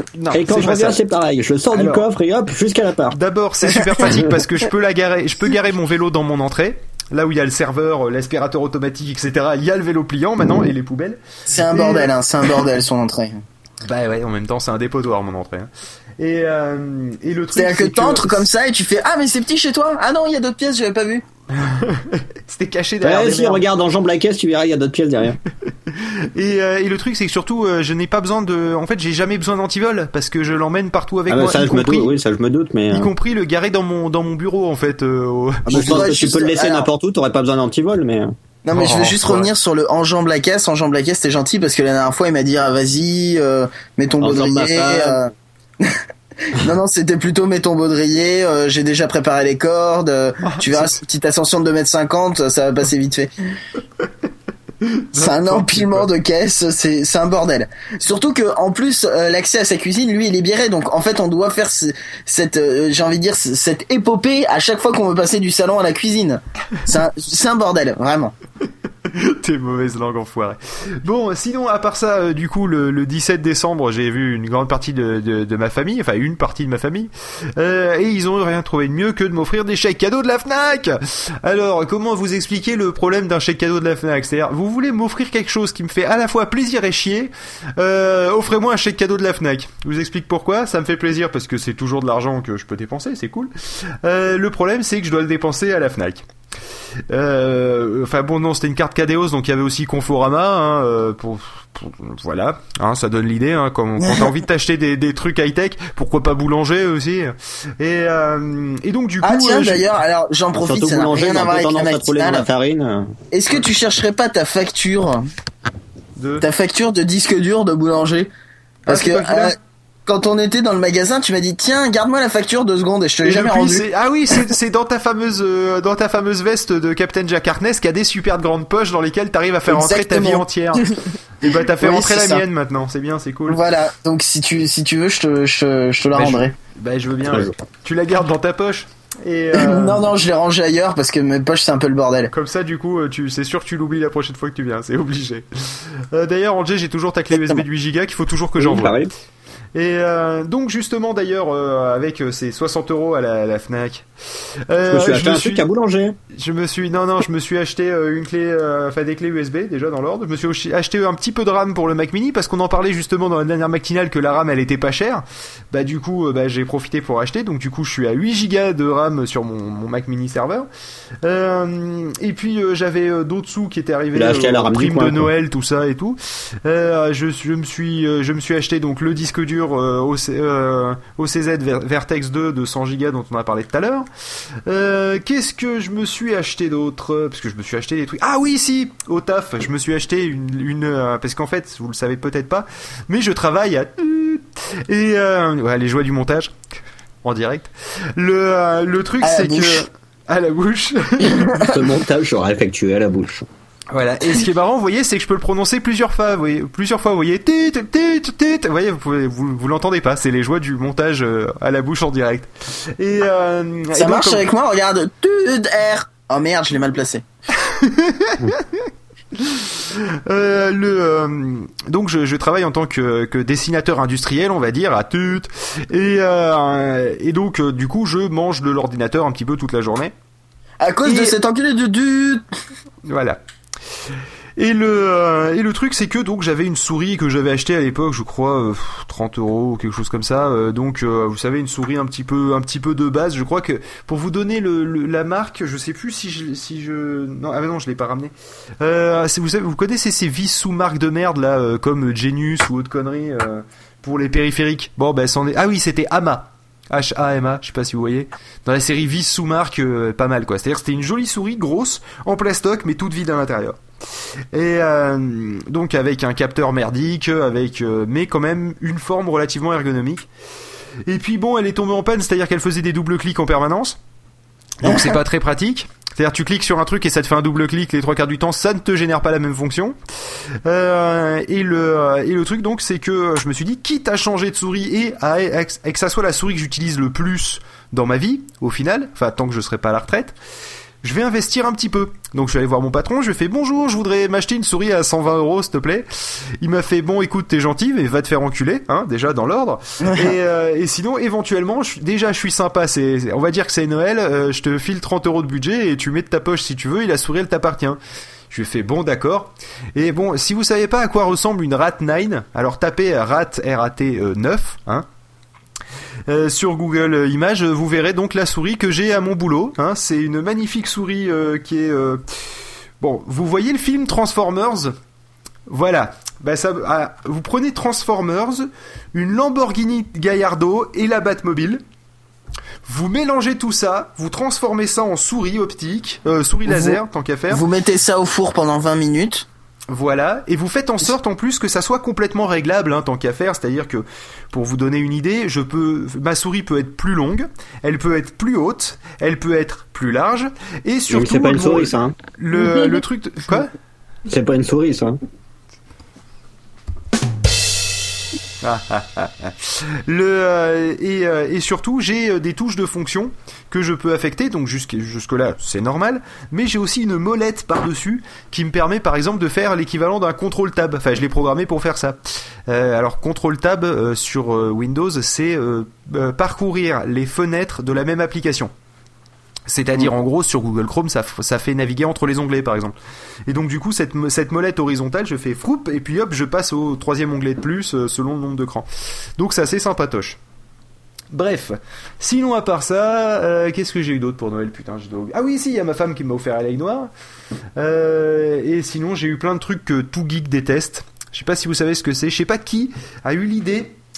non et quand c'est je pas reviens, ça. c'est pareil, je sors du Alors. coffre et hop, jusqu'à la part. D'abord, c'est super pratique parce que je peux la garer, je peux garer mon vélo dans mon entrée. Là où il y a le serveur, euh, l'aspirateur automatique, etc. Il y a le vélo pliant maintenant Mmh. et les poubelles. C'est un et- bordel, hein, c'est un bordel son entrée. Bah ouais, en même temps, c'est un dépotoir mon entrée. hein. Et, euh, et le truc, C'est-à-dire que t'entres comme ça et tu fais Ah, mais c'est petit chez toi Ah non, il y a d'autres pièces, j'avais pas vu. c'était caché derrière. Ouais, des si, merdes. regarde, enjambe la caisse, tu verras, il y a d'autres pièces derrière. Et, euh, et le truc, c'est que surtout, euh, je n'ai pas besoin de. En fait, j'ai jamais besoin d'antivol parce que je l'emmène partout avec Ah, bah, moi, ça, y je me compris, doute, oui, ça, je me doute, mais. euh, y compris le garer dans mon dans mon bureau en fait. euh, au- ah, bah, je pense Ouais, que tu juste- peux le laisser alors- n'importe où, t'aurais pas besoin d'antivol, mais. euh, Non, mais je Oh, veux juste ouais. revenir sur le enjambe la caisse. Enjambe la caisse, c'est gentil parce que la dernière fois, il m'a dit Ah, vas-y, euh, mets ton Enjambe ma baudrier. femme. euh. non, non, c'était plutôt mets ton baudrier. euh, J'ai déjà préparé les cordes. euh, tu verras, cette petite ascension de 2m50, ça va passer vite fait. C'est un N'importe empilement de caisses, c'est c'est un bordel. Surtout que en plus euh, l'accès à sa cuisine, lui, il est biéré, donc en fait on doit faire ce- cette, euh, j'ai envie de dire ce- cette épopée à chaque fois qu'on veut passer du salon à la cuisine. C'est un, c'est un bordel, vraiment. T'es mauvaise langue enfoirée. Bon, sinon, à part ça, euh, du coup, le, le 17 décembre, j'ai vu une grande partie de, de, de ma famille, enfin une partie de ma famille, euh, et ils ont rien trouvé de mieux que de m'offrir des chèques cadeaux de la Fnac. Alors, comment vous expliquer le problème d'un chèque cadeau de la Fnac C'est-à-dire, vous voulez m'offrir quelque chose qui me fait à la fois plaisir et chier euh, Offrez-moi un chèque cadeau de la Fnac. Je vous explique pourquoi. Ça me fait plaisir parce que c'est toujours de l'argent que je peux dépenser, c'est cool. Euh, le problème, c'est que je dois le dépenser à la Fnac. Euh, enfin bon non c'était une carte Cadeos donc il y avait aussi Conforama hein, euh, pour, pour- voilà hein, ça donne l'idée hein, quand, quand t'as envie de t'acheter des, des trucs high tech pourquoi pas boulanger aussi et euh, et donc du coup Ah tiens euh, je- d'ailleurs, alors j'en profite, Surtout ça n'a boulanger, rien on à a voir un peu avec la tendance à trouler dans la matinale. farine. Est-ce que tu chercherais pas ta facture, de- ta facture de disque dur de boulanger Parce Ah, que c'est pas clair. euh, quand on était dans le magasin, tu m'as dit tiens, garde-moi la facture deux secondes et je te l'ai Et jamais depuis, rendue. c'est- Ah oui, c'est c'est dans ta fameuse euh, dans ta fameuse veste de Captain Jack Harkness qui a des super grandes poches dans lesquelles t'arrives à faire entrer ta Exactement. vie entière. Et bah t'as fait Oui, rentrer c'est la ça. mienne maintenant, c'est bien, c'est cool. Voilà, donc si tu si tu veux, je te je, te- je te la Bah, je- rendrai. Bah je veux bien. Très ouais. bien. Tu la gardes dans ta poche et euh, Non non, je l'ai rangée ailleurs parce que mes poches c'est un peu le bordel. Comme ça, du coup, euh, tu, c'est sûr que tu l'oublies la prochaine fois que tu viens, c'est obligé. Euh, d'ailleurs, Angé, j'ai toujours ta clé USB de 8 Go qu'il faut toujours que j'envoie. Pareil. Et euh, donc, justement, d'ailleurs, euh, avec euh, ces 60 euros à la, à la Fnac, euh, je me suis acheté un suis- truc à boulanger. je me suis non non je me suis acheté euh, une clé euh, enfin des clés USB déjà dans l'ordre je me suis aussi acheté un petit peu de RAM pour le Mac Mini parce qu'on en parlait justement dans la dernière matinale que la RAM elle était pas chère bah du coup euh, bah, j'ai profité pour acheter donc du coup je suis à 8 Go de RAM sur mon, mon Mac Mini serveur Euh, et puis euh, j'avais euh, d'autres sous qui étaient arrivés Tu l'as acheté à la euh, RAM du prime coin, de quoi. Noël tout ça et tout euh, je, je me suis euh, je me suis acheté donc le disque dur euh, OC, euh, OCZ Ver- Vertex 2 de 100 Go dont on a parlé tout à l'heure euh, qu'est-ce que je me suis acheté d'autre Parce que je me suis acheté des trucs. Ah oui, si Au taf, je me suis acheté une. une euh, parce qu'en fait, vous le savez peut-être pas, mais je travaille à. Et. Euh, ouais, les joies du montage, en direct. Le, euh, le truc, À la c'est que. bouche. À la bouche. Ce montage sera effectué à la bouche. Voilà. Et ce qui est marrant, vous voyez, c'est que je peux le prononcer plusieurs fois. Vous voyez, plusieurs fois, vous voyez. Tit, tit, tit. Vous voyez, vous, pouvez- vous, vous l'entendez pas. C'est les joies du montage euh, à la bouche en direct. Et. euh, et Ça donc, marche comme- avec moi, regarde. Tud, R. Oh merde, je l'ai mal placé. Euh, le euh, donc je, je travaille en tant que, que dessinateur industriel on va dire à tut et euh, et donc euh, du coup je mange de l'ordinateur un petit peu toute la journée À cause Et- de cet enculé de Tud. voilà et le euh, et le truc c'est que donc j'avais une souris que j'avais achetée à l'époque je crois euh, pff, 30 euros ou quelque chose comme ça Euh, donc euh, vous savez une souris un petit peu un petit peu de base je crois que pour vous donner le, le- la marque je sais plus si je si je non ah bah non je l'ai pas ramené Euh, c'est- vous, savez- vous connaissez ces vis sous marque de merde là, euh, comme Genius ou autre connerie euh, pour les périphériques. Bon, ben c'en est. Ah oui, c'était Ama. H-A-M-A, je sais pas si vous voyez. Dans la série vis sous marque, euh, pas mal quoi. C'est-à-dire c'était une jolie souris grosse en plastoc, mais toute vide à l'intérieur. Et euh, donc avec un capteur merdique, avec euh, mais quand même une forme relativement ergonomique. Et puis bon, elle est tombée en panne, c'est-à-dire qu'elle faisait des doubles clics en permanence. Donc c'est pas très pratique. C'est-à-dire tu cliques sur un truc et ça te fait un double clic les trois quarts du temps, ça ne te génère pas la même fonction. Euh, et le et le truc donc c'est que je me suis dit quitte à changer de souris et à, à que- à que ça soit la souris que j'utilise le plus dans ma vie au final, enfin tant que je serai pas à la retraite, je vais investir un petit peu. Donc je suis allé voir mon patron, je lui ai fait bonjour, je voudrais m'acheter une souris à 120 euros s'il te plaît. Il m'a fait bon écoute t'es gentil mais va te faire enculer hein déjà dans l'ordre. Et, euh, et sinon, éventuellement, je suis- déjà, je suis sympa. C'est, c'est- on va dire que c'est Noël. euh, je te file 30 euros de budget et tu mets de ta poche si tu veux. Et la souris, elle t'appartient. Je lui ai fait bon, d'accord. Et bon, si vous savez pas à quoi ressemble une Rat 9, alors tapez Rat R-A-T 9, hein. Euh, sur Google Images, vous verrez donc la souris que j'ai à mon boulot. Hein, c'est une magnifique souris euh, qui est. euh, Bon, vous voyez le film Transformers Voilà. Bah ça, ah, vous prenez Transformers, une Lamborghini Gallardo et la Batmobile. Vous mélangez tout ça, vous transformez ça en souris optique, euh, souris Vous- laser, tant qu'à faire. Vous mettez ça au four pendant 20 minutes. Voilà, et vous faites en sorte en plus que ça soit complètement réglable hein, tant qu'à faire, c'est-à-dire que pour vous donner une idée, je peux ma souris peut être plus longue, elle peut être plus haute, elle peut être plus large et Mais surtout euh, C'est pas une bon, souris, ça. hein. le le truc de- quoi C'est pas une hein. souris, ça. le euh, et, euh, et surtout j'ai euh, des touches de fonction que je peux affecter donc jusque jusque là c'est normal mais j'ai aussi une molette par dessus qui me permet par exemple de faire l'équivalent d'un contrôle tab enfin je l'ai programmé pour faire ça Euh, alors contrôle tab euh, sur euh, Windows c'est euh, euh, parcourir les fenêtres de la même application c'est-à-dire en gros sur Google Chrome ça, f- ça fait naviguer entre les onglets par exemple et donc du coup cette, mo- cette molette horizontale je fais froupe et puis hop je passe au troisième onglet de plus euh, selon le nombre de crans donc c'est assez sympatoche. Bref, sinon à part ça, euh, qu'est-ce que j'ai eu d'autre pour Noël Putain, je dois... Ah oui, si, il y a ma femme qui m'a offert l'ail noire. Euh, et sinon, j'ai eu plein de trucs que tout geek déteste. Je sais pas si vous savez ce que c'est. Je sais pas qui a eu l'idée.